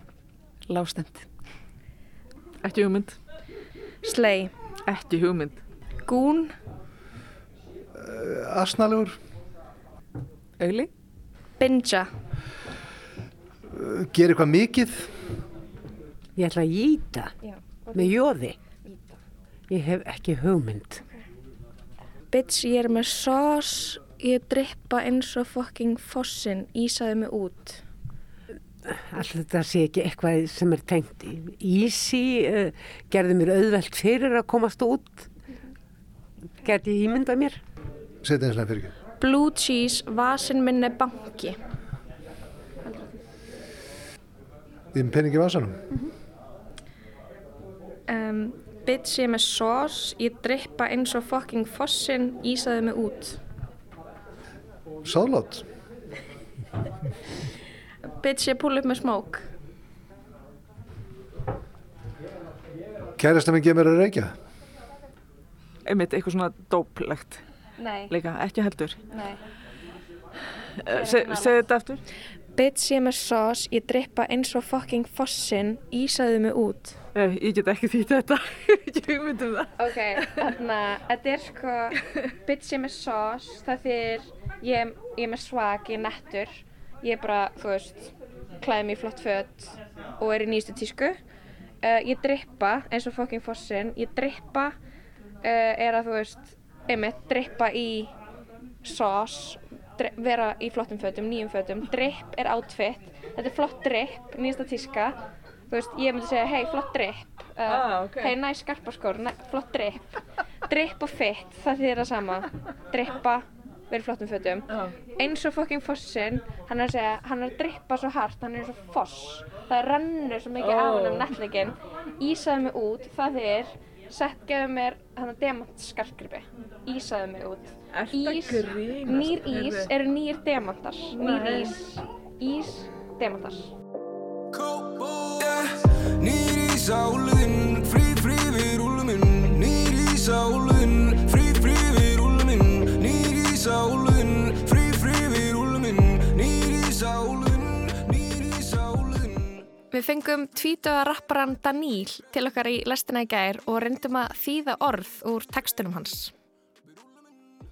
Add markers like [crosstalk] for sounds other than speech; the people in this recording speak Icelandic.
Lástend. Ekki hugmynd. Slay. Ekki hugmynd. Gún. asnalegur Auli. Binja. gera eitthvað mikið ég ætla að gýta Já. með jóði ég hef ekki hugmynd. Bitch, ég er með sós, ég drippa eins og fucking fossin, ísaði mig út. Alltaf þetta sé ekki eitthvað sem er tengt Easy uh, gerði mér auðvelt fyrir að komast út. Gerði ég ímyndað mér? Setja eins og fyrir ekki Blue cheese, vasin minn er banki. þinn peningi vasanum Um, bitch, ég með sós, ég drippa eins og fucking fossin, ísaði mig út. sáðlátt Bitch, ég púl upp með smók. kærasta minn gefur mér að reykja Einmitt eitthvað svona dóplegt. Nei. Líka, ekki heldur. Nei. Uh, se, segðu þetta aftur. Bitch, ég er með sós, ég drippa eins og fucking fossin, ísaði mig út. Uh, ég get ekki þýtt þetta. [laughs] Ekki hugmynd um það. Ok, þarna, þetta er sko, bitch, ég er með sós, það þýr ég, ég er með svag, ég er nettur ég er bara, þú veist klæði mig flott föt og er í nýjastu tísku uh, ég drippa eins og fucking fossin ég drippa uh, er að þú veist einmitt drippa í sós vera í flottum fötum, nýjum fötum. Dripp er outfit, þetta er flott dripp nýjasta tíska. Veist, ég myndi segja, hei, flott dripp uh, Ah, ok. hei, næ, skarpaskór, næ, flott dripp dripp og fit, það þýðir það sama. Drippa, vera í flottum fötum. Eins og fucking fossin hann er að segja, hann er að drippa svo hart hann er eins og foss, það rennur svo mikið á Ó. hann um nettleikin ísaði mig út, það þýðir sett gefið mér demant skarkripi ísaði mig út ís, nýr ís eru nýr demantar. Nýr ís, ís, demantar. Nýr ís á úluðinn, frí, frí við úluminn Nýr ís á úluðinn, frí, frí við úluminn Nýr ís á úluðinn, frí, frí við úluminn Nýr ís á úluðinn, nýr ís á úluðinn Við fengum tvítuða rapparan Daníl til okkar í lestina í gær og reyndum að þýða orð úr textunum hans.